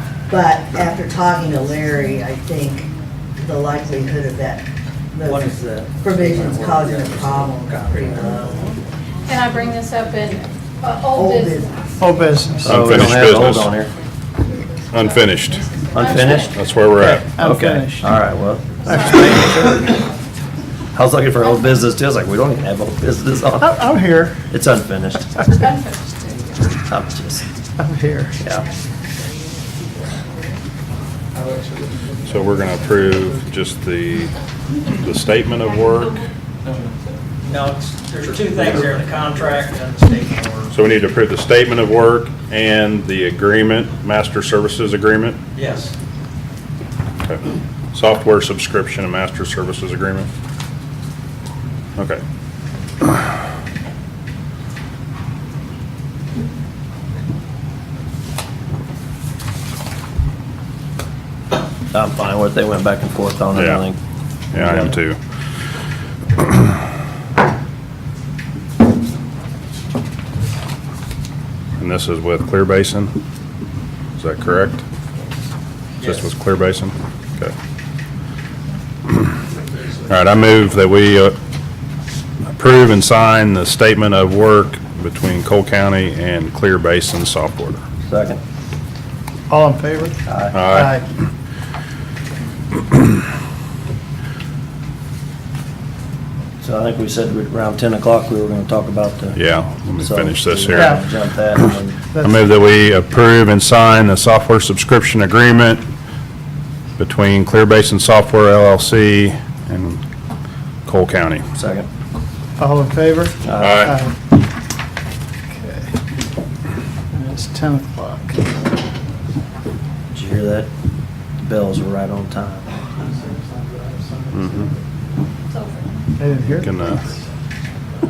but after talking to Larry, I think the likelihood of that, What is those the? provisions causing a problem is pretty low. Can I bring this up in uh, old Old business? Old business. Oh, we don't Unfinished have old business. on here. Unfinished. Unfinished? That's where we're at. I'm Okay. finished. All right, well. I was looking for old business too. I was like, we don't even have old business I'm, on. Oh, I'm here. It's unfinished. I'm just, I'm here. yeah. So we're gonna approve just the, the statement of work. No, it's- there's two things there, the contract and the state board. So we need to approve the statement of work and the agreement, master services agreement. Yes, Okay. Software subscription and master services agreement. Okay. I'm fine with it. They went back and forth on it, Yeah. I think. Yeah, I am too. And this is with Clear Basin? Is that correct? This Yes. was Clear Basin? Okay. All right, I move that we uh, approve and sign the statement of work between Cole County and Clear Basin Software. Second. All in favor? Aye. Aye. So I think we said around 10 o'clock, we were going to talk about the. Yeah, let me So, finish this we're here. gonna Jump that. and then- I move that we approve and sign the software subscription agreement between Clear Basin Software LLC and Cole County. Second. All in favor? Aye. Um, Okay. And It's 10 o'clock. Did you hear that? The Bells were right on time. It's over. I didn't hear. Can, uh,